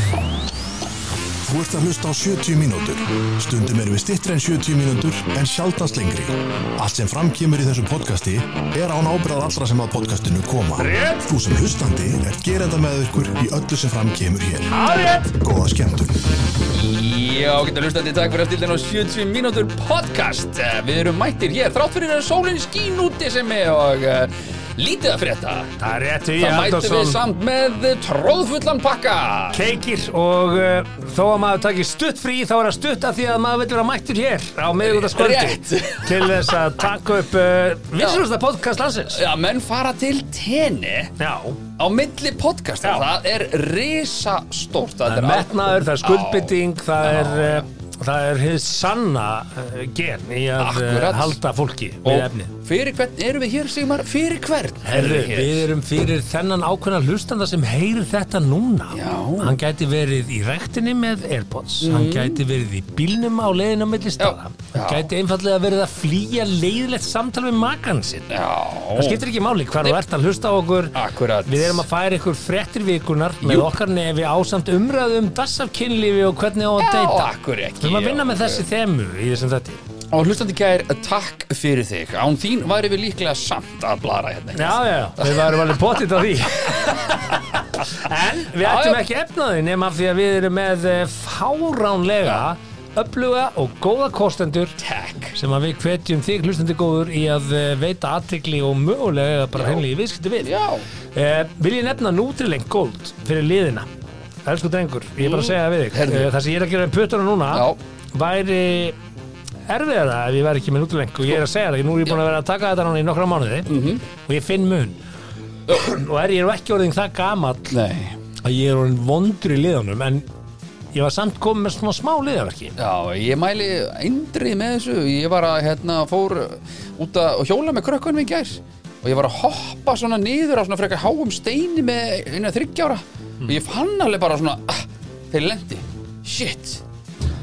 Þú ert að hlusta á 70 mínútur. Stundum erum við stittri en 70 mínútur en sjaldast lengri. Allt sem framkemur í þessu podcasti er án ábyrðað allra sem að podcastinu koma. Rétt! Þú sem hlustandi er gerenda með ykkur í öllu sem framkemur hér. Árið. Góða skemmtun. Já, getur hlustandi, takk fyrir að stilla nú 70 mínútur podcast Eh, Við erum mættir hér, þrátt fyrir að sólinn skín úti sem er og uh, lítið að frétta Það er rétt, Það Hugi mætum við Haldarsson, samt með tróðfullan pakka keikir og uh, þó að maður takir stutt frí þá er það stutt af því að maður vil vera mættur hér á miðugutaskvöldi Rétt. til þess að taka upp uh, vissurasta podcast landsins. Já, menn fara til tenni Já, á milli podcast Já. Það er risastórt það er allt- metnaður, það er skuldbytting, það er... Uh, Það er hins sanna uh, gen í að uh, Akkurat. halda fólki við Og efnið. fyrir hvern erum við hér, Sigmar? Fyrir hvern? Herru, erum við hér? við erum fyrir þennan ákveðna hlustanda sem heyrir þetta núna. Já. Mm. Hann gæti verið í rektinni með Airpods, hann gæti verið í bílnum á leiðinu á milli staða, Já. hann gæti einfallega verið að flýja leiðilegt samtal við makan sinn. Það Já, skiptir ekki máli hvar þú ert að hlusta á okkur. akkurat Við erum að færa ykkur fréttir vikunar með okkar nefi ásamt um umræðum dassafkynlífi og hvernig á að Já, deyta. akkur ekki Við erum að vinna með Já. þessi þemu í þessum þetta. Og hlustandi kær, takk fyrir þig. Án þín væri við líklega samt að blara hérna. Já, já, já, við varum alveg pottitt á því En við Já, ættum já. ekki efnaði nema af því að við erum með eh, fáránlega öfluga og góða kostendur Takk. sem að við hvetjum þig hlustandi góður í að eh, veita aðtikli og mögulega bara henni í viðskipti við Já. Eh, Vil ég nefna Nutrileng Gold fyrir liðina Elsku drengur, ég er bara að segja það við þig Heyrðu. Eh, Það sem ég er að gera um pötuna núna Já. væri erfiðara ef ég væri ekki með Nutrileng og ég er að segja það, nú er ég búin að vera að taka þetta núna í nokkra mánuði -hmm. og ég finn mun og er ég er ekki orðin það gamall Nei. að ég er orðin vondur í liðanum en ég var samt komið með svona smá liðaverki Já, ég mæli eindrið með þessu. Ég var að, hérna, fór út að og hjóla með krökkunum í gær og ég var að hoppa svona niður á svona frekar háum steini með einu að þryggjára og ég fann alveg bara svona, ah, þeir lendi. Shit.